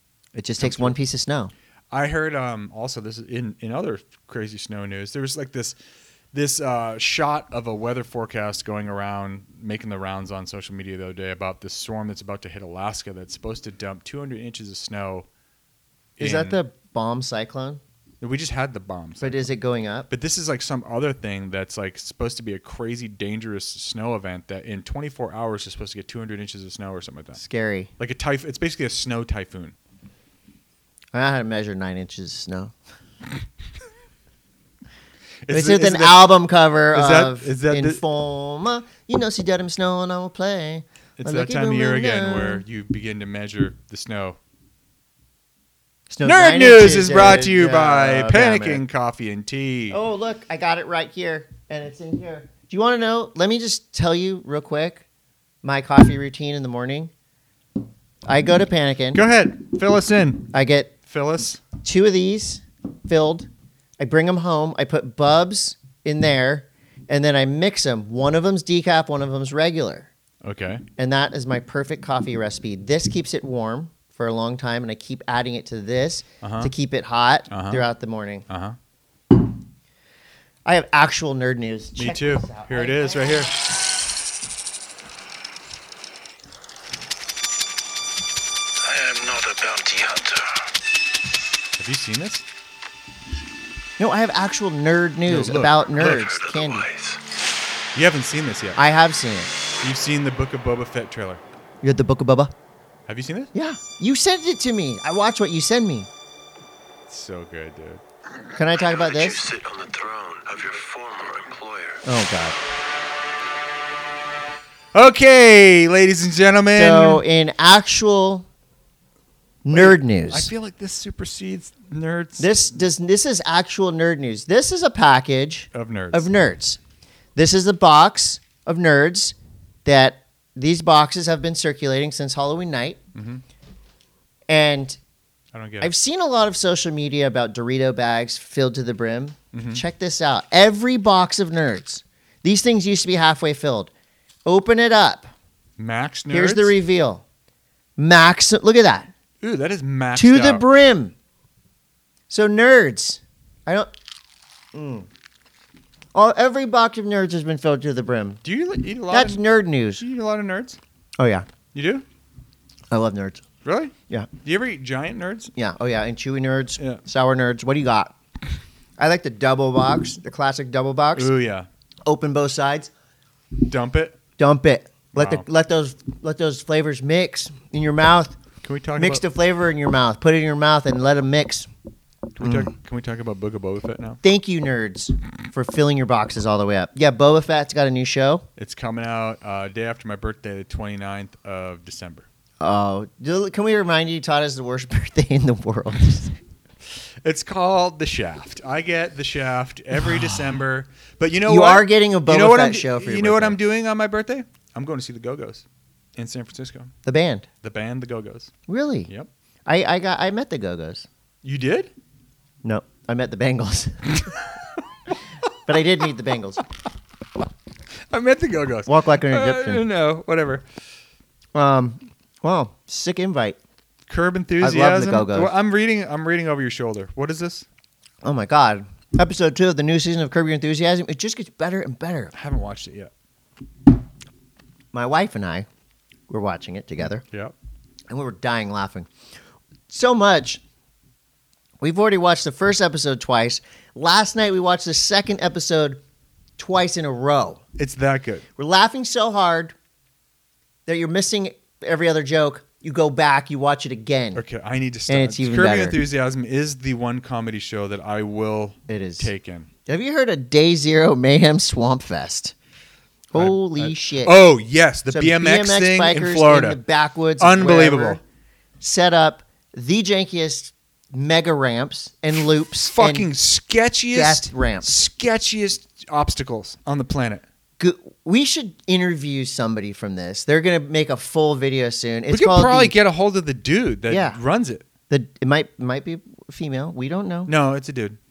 it just takes one piece of snow. I heard um, also this is in in other crazy snow news. There was like this this uh, shot of a weather forecast going around making the rounds on social media the other day about this storm that's about to hit Alaska that's supposed to dump 200 inches of snow. Is in- that the bomb cyclone? we just had the bombs? But is it going up? But this is like some other thing that's like supposed to be a crazy dangerous snow event that in 24 hours is supposed to get 200 inches of snow or something like that. Scary. Like a typhoon. It's basically a snow typhoon. I don't know how to measure nine inches of snow. Is It's it- with is an it- album cover is that- of is that the- Informa. You know, see that I'm snow and I will play. It's I that look time of in the year again window. where you begin to measure the snow. Snow Nerd nine News inches, is brought to you uh, by uh, Panicking Coffee and Tea. Oh, look, I got it right here, and it's in here. Do you want to know? Let me just tell you real quick my coffee routine in the morning. I go to Panikin. Go ahead. Fill us in. I get Phyllis. two of these filled. I bring them home. I put Bubs in there, and then I mix them. One of them's decaf, one of them's regular, Okay. and that is my perfect coffee recipe. This keeps it warm for a long time, and I keep adding it to this Uh-huh. to keep it hot Uh-huh. throughout the morning. Uh huh. I have actual nerd news. Me Check too. this out. Here it is, right here. I am not a bounty hunter. Have you seen this? No, I have actual nerd news look, about I've nerds, heard candy. otherwise. You haven't seen this yet. I have seen it. You've seen the Book of Boba Fett trailer. You had the Book of Bubba? Have you seen it? Yeah. You sent it to me. I watch what you send me. It's so good, dude. Can I talk about That You this? sit on the throne of your former employer. Oh, God. Okay, ladies and gentlemen. So, in actual nerd news, I feel like this supersedes nerds this does this is actual nerd news. This is a package of nerds. of nerds. This is the box of nerds that these boxes have been circulating since Halloween night. Mm-hmm. And I don't get it. I've seen a lot of social media about Dorito bags filled to the brim. Mm-hmm. Check this out. Every box of nerds. These things used to be halfway filled. Open it up. Max nerds. Here's the reveal. Max look at that. Ooh, that is max. to the brim. So nerds. I don't Mm. All, every box of nerds has been filled to the brim. Do you li- eat a lot? That's of, nerd news. do you eat a lot of nerds? Oh yeah. You do? I love nerds. Really? Yeah. Do you ever eat giant nerds? Yeah. Oh yeah. And chewy nerds, Yeah. sour nerds. What do you got? I like the double box, the classic double box. Ooh yeah. Open both sides. Dump it. Dump it. Let Wow. the let those let those flavors mix in your mouth. Can we talk Mix the about? flavor in your mouth. Put it in your mouth and let them mix. Can we Mm. talk, can we talk about Book of Boba Fett now? Thank you, nerds, for filling your boxes all the way up. Yeah, Boba Fett's got a new show. It's coming out uh, day after my birthday, the 29th of December. Oh, do- can we remind you? Todd has the worst birthday in the world. It's called The Shaft. I get The Shaft every December. But you know You what? are getting a you Boba know what Fett I'm, show for your You know what birthday. I'm doing on my birthday? I'm going to see the Go Go's in San Francisco. the band, The band The Go Go's. really? Yep. I I got I met the Go Go's. You did? No, I met the Bengals. but I did meet the Bengals. I met the Go Go's. Walk like an Uh, Egyptian. no, whatever. Um, wow, sick invite. Curb enthusiasm. Go-Go's. Well, I'm reading. I'm reading over your shoulder. What is this? Oh my God. Episode two of the new season of Curb Your Enthusiasm. It just gets better and better. I haven't watched it yet. My wife and I were watching it together, Yep. and we were dying laughing. So much. We've already watched the first episode twice. Last night, we watched the second episode twice in a row. It's that good. We're laughing so hard that you're missing every other joke. You go back, you watch it again. Okay, I need to stop. it's even Curb Your better. enthusiasm is the one comedy show that I will It is. take in. Have you heard of Day Zero Mayhem Swamp Fest? Holy shit. Oh yes, the Some BMX, thing bikers in Florida. the backwoods. of Unbelievable. wherever set up the jankiest mega ramps and loops. Fucking and sketchiest death ramp. sketchiest obstacles on the planet. go- we should interview somebody from this. They're gonna make a full video soon. It's we could called probably the- get a hold of the dude that Yeah. runs it. The it might might be female. We don't know. No, it's a dude.